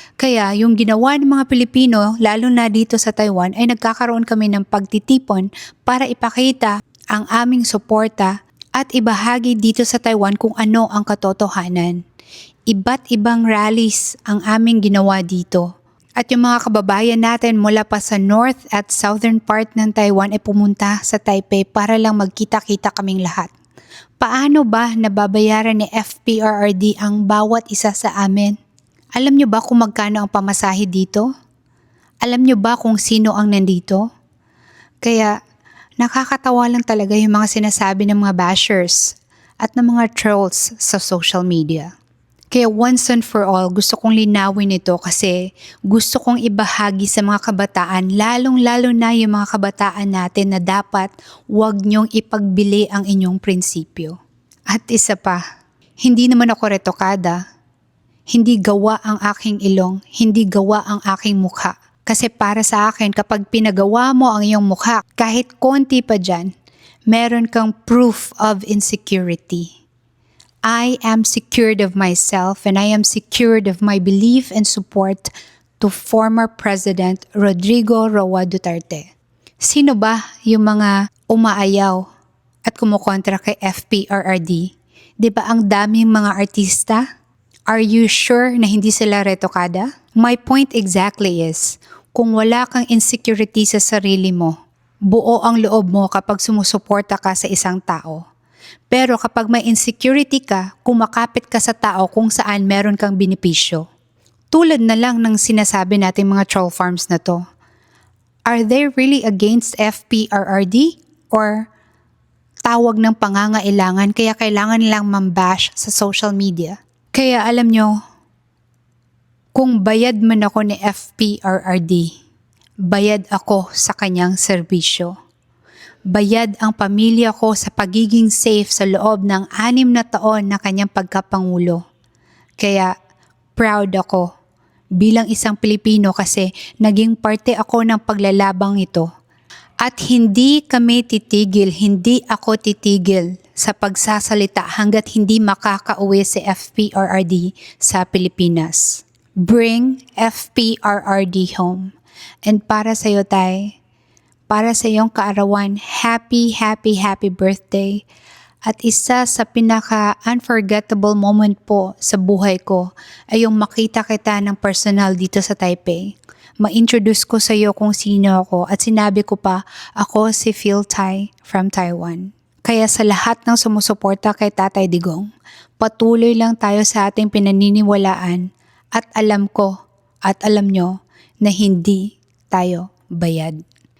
Kaya yung ginawa ng mga Pilipino, lalo na dito sa Taiwan, ay nagkakaroon kami ng pagtitipon para ipakita ang aming suporta at ibahagi dito sa Taiwan kung ano ang katotohanan iba't ibang rallies ang aming ginawa dito. At yung mga kababayan natin mula pa sa north at southern part ng Taiwan ay pumunta sa Taipei para lang magkita-kita kaming lahat. Paano ba nababayaran ni FPRRD ang bawat isa sa amin? Alam nyo ba kung magkano ang pamasahe dito? Alam nyo ba kung sino ang nandito? Kaya nakakatawa lang talaga yung mga sinasabi ng mga bashers at ng mga trolls sa social media. Kaya once and for all, gusto kong linawin ito kasi gusto kong ibahagi sa mga kabataan, lalong-lalo na yung mga kabataan natin na dapat huwag niyong ipagbili ang inyong prinsipyo. At isa pa, hindi naman ako retokada. Hindi gawa ang aking ilong, hindi gawa ang aking mukha. Kasi para sa akin, kapag pinagawa mo ang iyong mukha, kahit konti pa dyan, meron kang proof of insecurity. I am secured of myself and I am secured of my belief and support to former President Rodrigo Roa Duterte. Sino ba yung mga umaayaw at kumukontra kay FPRRD? 'Di ba ang daming mga artista? Are you sure na hindi sila retokada? My point exactly is, kung wala kang insecurity sa sarili mo, buo ang loob mo kapag sumusuporta ka sa isang tao. Pero kapag may insecurity ka, kumakapit ka sa tao kung saan meron kang binipisyo. Tulad na lang ng sinasabi nating mga troll farms na to. Are they really against FPRRD? Or tawag ng pangangailangan kaya kailangan nilang mambash sa social media? Kaya alam nyo, kung bayad man ako ni FPRRD, bayad ako sa kanyang serbisyo. Bayad ang pamilya ko sa pagiging safe sa loob ng anim na taon na kanyang pagkapangulo. Kaya proud ako bilang isang Pilipino kasi naging parte ako ng paglalabang ito. At hindi kami titigil, hindi ako titigil sa pagsasalita hanggat hindi makakauwi si FPRRD sa Pilipinas. Bring FPRRD home. And para sa iyo, Tay, para sa iyong kaarawan, happy, happy, happy birthday. At isa sa pinaka-unforgettable moment po sa buhay ko ay yung makita kita ng personal dito sa Taipei. Ma-introduce ko sa iyo kung sino ako at sinabi ko pa, ako si Phil Tai from Taiwan. Kaya sa lahat ng sumusuporta kay Tatay Digong, patuloy lang tayo sa ating pinaniniwalaan at alam ko at alam nyo na hindi tayo bayad.